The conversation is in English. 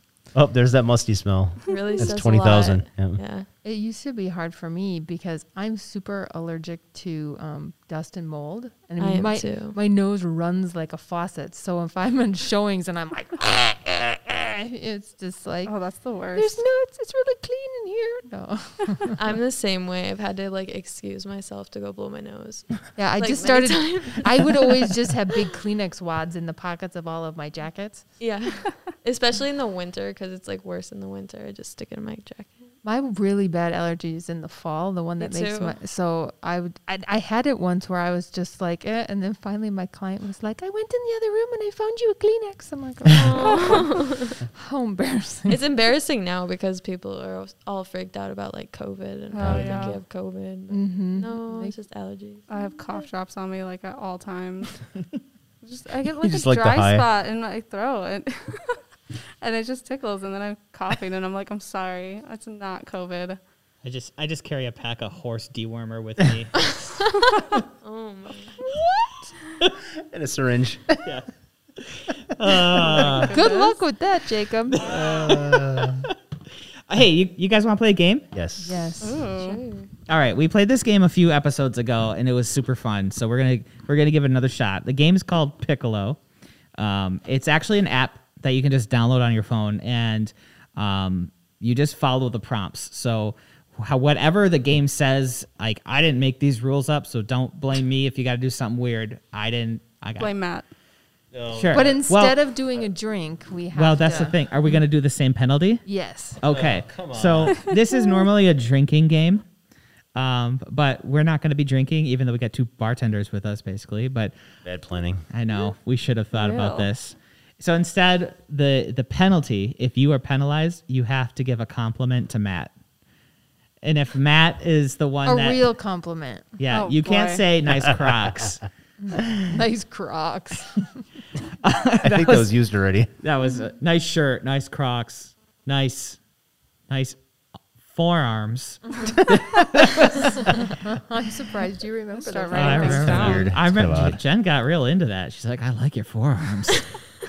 Oh, there's that musty smell. really That's says a 20,000, lot. yeah. Yeah. It used to be hard for me because I'm super allergic to um, dust and mold, and I am my too. my nose runs like a faucet. So if I'm in showings and I'm like, it's just like Oh, that's the there's worst. no, it's, it's really clean in here. No, I'm the same way. I've had to like excuse myself to go blow my nose. yeah, I Like, just many started. I would always just have big Kleenex wads in the pockets of all of my jackets. Yeah. Especially in the winter because it's like worse in the winter. I just stick it in my jacket. My really bad allergy is in the fall, the one Me that makes too. my. So I would. I, I had it once where I was just like, eh, and then finally my client was like, I went in the other room and I found you a Kleenex. I'm like, oh, how embarrassing. it's embarrassing now because people are all freaked out about like COVID and Oh, probably yeah. think you have COVID. but Mm-hmm. No, Like- it's just allergies. I have cough drops on me like at all times. just I get like just a like the dry high. spot in my throat, and, and it just tickles, and then I'm coughing, and I'm like, I'm sorry, it's not COVID. I just I just carry a pack of horse dewormer with me. Oh my. And a syringe. yeah. Uh, Good luck with that, Jacob. hey, you, you guys want to play a game? yes. yes. All right, we played this game a few episodes ago, and it was super fun. So we're gonna we're gonna give it another shot. The game is called Piccolo. Um, it's actually an app that you can just download on your phone, and um, you just follow the prompts. So how, whatever the game says, like I didn't make these rules up, so don't blame me if you got to do something weird. I didn't. I got Blame Matt. Sure. But instead well, of doing a drink, we have. well, that's to- Oh, the thing. Are we gonna do the same penalty? Yes. Okay. So this is normally a drinking game, um, but we're not going to be drinking, even though we got two bartenders with us, basically. But Bad planning. I know we should have thought about Ew. this. So instead, the the penalty, if you are penalized, you have to give a compliment to Matt. And if Matt is the one A that, real compliment. yeah, Oh, you can't boy. say nice Crocs. Nice Crocs. I think that was used already. that was a nice shirt, nice Crocs, nice, nice Mm-hmm. forearms. I'm surprised you remember Start that. I writing things remember. down. Weird. I It's kinda remember odd. Jen got real into that. She's like, I like your forearms.